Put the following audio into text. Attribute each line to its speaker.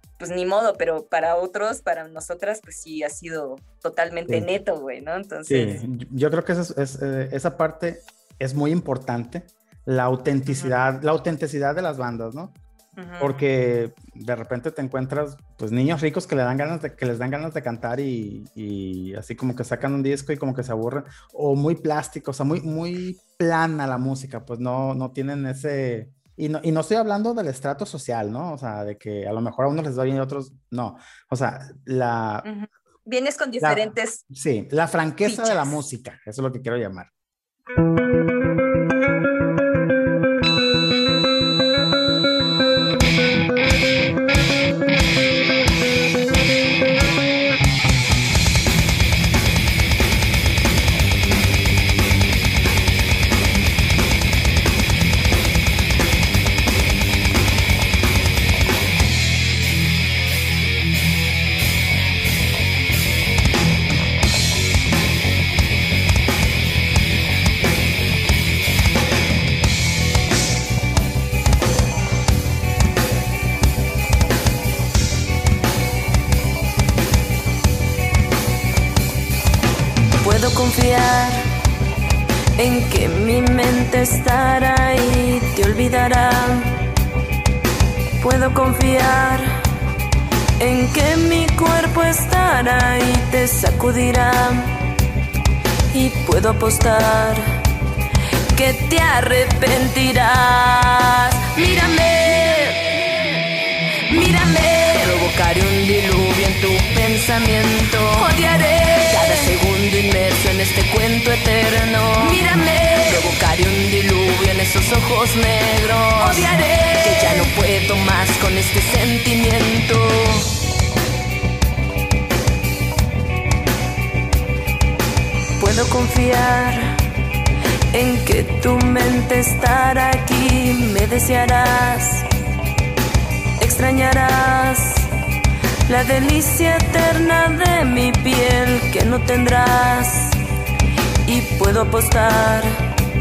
Speaker 1: pues ni modo, pero para otros, para nosotras, pues sí ha sido totalmente sí. neto, güey, ¿no? Entonces...
Speaker 2: Sí, yo creo que esa, es, eh, esa parte es muy importante, la autenticidad, uh -huh. la autenticidad de las bandas, ¿no? Uh -huh. Porque de repente te encuentras, pues, niños ricos que, le dan ganas de, que les dan ganas de cantar y, y así como que sacan un disco y como que se aburren, o muy plástico, o sea, muy, muy plana la música, pues no, no tienen ese y no, y no, estoy hablando del estrato social, ¿no? O sea, de que a lo mejor a unos les va bien y a otros no. O sea, la...
Speaker 1: Uh -huh. Vienes con diferentes...
Speaker 2: La, sí, la franqueza fichas. de la música, eso es lo que quiero llamar.
Speaker 3: Confiar en que mi cuerpo estará y te sacudirá. y puedo apostar que te arrepentirás. Mírame, mírame, provocaré un diluvio en tu pensamiento. Odiaré cada segundo inmerso en este cuento eterno. Mírame, provocaré un diluvio en esos ojos negros. Odiaré que ya no puedo más con este sentimiento. Puedo confiar en que tu mente estará aquí, me desearás, extrañarás la delicia eterna de mi piel que no tendrás y puedo apostar